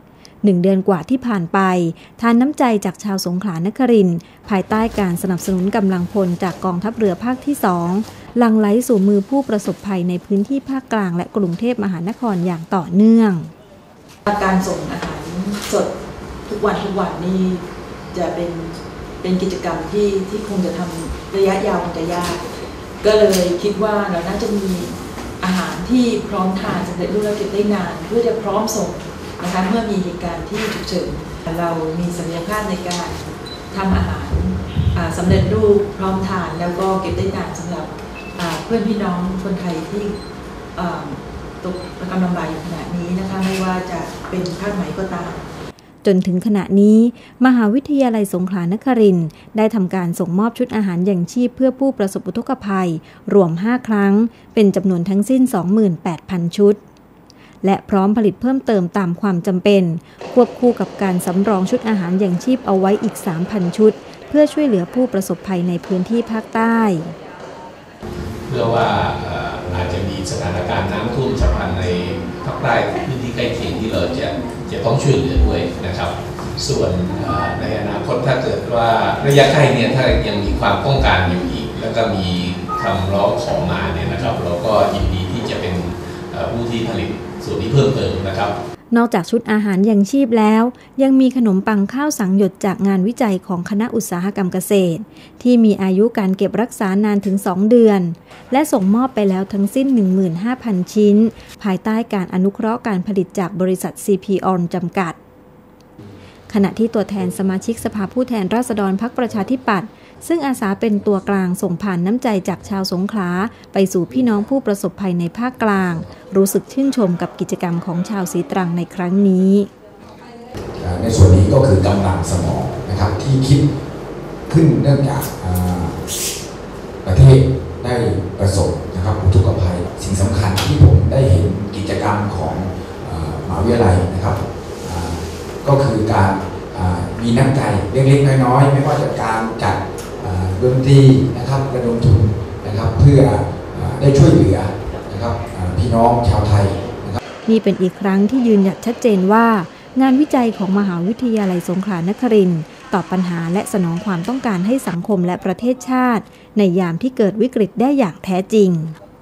หนึ่งเดือนกว่าที่ผ่านไป ทานน้ำใจจากชาวสงขลานครินภายใต้การสนับสนุนกำลังพลจากกองทัพเรือภาคที่สองลังไหลสู่มือผู้ประสบภัยในพื้นที่ภาคกลางและกรุงเทพมหานครอย่างต่อเนื่อง การส่งอาหารสดทุกวันทุกวันนี่จะเป็นเป็นกิจกรรมที่ที่คงจะทำระยะยาวคงจะยาก ก็เลยคิดว่าเราน่าจะมีอาหารที่พร้อมทานสำเร็จรูปและเก็บได้นาน เพื่อจะพร้อมส่ง นะคะเมื่อมีเหตุการณ์ที่ฉุกเฉินเรามีศักยภาพในการทำอาหารสำเร็จรูปพร้อมทานแล้วก็เก็บได้นานสำหรับเพื่อนพี่น้องคนไทยที่ตกกำลำบากอยู่ขณะนี้นะคะไม่ว่าจะเป็นภาคไหนก็ตามจนถึงขณะนี้ มหาวิทยาลัยสงขลานครินได้ทำการส่งมอบชุดอาหารอย่างชีพเพื่อผู้ประสบอุทกภัย รวม 5 ครั้ง เป็นจำนวนทั้งสิ้น 28,000 ชุด และพร้อมผลิตเพิ่มเติมตามความจำเป็น ควบคู่กับการสำรองชุดอาหารอย่างชีพเอาไว้อีก 3,000 ชุด เพื่อช่วยเหลือผู้ประสบภัยในพื้นที่ภาคใต้ เพื่อว่าอาจจะมีสถานการณ์น้ำท่วมฉับพลันในภาคใต้พื้นที่ใกล้เคียงที่เราจะจะต้องช่วยเหลือด้วยนะครับ ส่วนในอนาคตถ้าเกิดว่าระยะใกล้เนี่ยถ้ายังมีความต้องการอยู่อีก แล้วก็มีคำร้องขอมาเนี่ยนะครับ เราก็ยินดีที่จะเป็น ผู้ที่ผลิตส่วนนี้เพิ่มเติมนะครับ นอกจากชุดอาหารยังชีพแล้ว ยังมีขนมปังข้าวสังหยดจากงานวิจัยของคณะอุตสาหกรรมเกษตร ที่มีอายุการเก็บรักษานานถึง 2 เดือน และส่งมอบไปแล้วทั้งสิ้น 15,000 ชิ้น ภายใต้การอนุเคราะห์การผลิตจากบริษัท CP On จำกัด ขณะที่ตัวแทนสมาชิกสภาผู้แทนราษฎรพักประชาธิปัตย์ ซึ่งอาสาเป็นตัวกลางส่งผ่านน้ำใจจากชาวสงขลาไปสู่พี่น้องผู้ประสบภัยในภาคกลาง รู้สึกชื่นชมกับกิจกรรมของชาวสีตรังในครั้งนี้ ในส่วนนี้ก็คือกำลังสมองนะครับที่คิดขึ้นเนื่องจากประเทศได้ประสบนะครับอุทกภัย สิ่งสำคัญที่ผมได้เห็นกิจกรรมของมหาวิทยาลัยนะครับก็คือการมีน้ำใจเล็กๆน้อยๆไม่ว่าจะการจัด ดนตรีนะครับระดมทุนนะครับเพื่อได้ช่วยเหลือนะครับพี่น้องชาวไทยนะครับนี่เป็นอีกครั้งที่ยืนหยัดชัดเจนว่า งานวิจัยของมหาวิทยาลัยสงขลานครินตอบปัญหาและสนองความต้องการให้สังคมและประเทศชาติ ในยามที่เกิดวิกฤตได้อย่างแท้จริง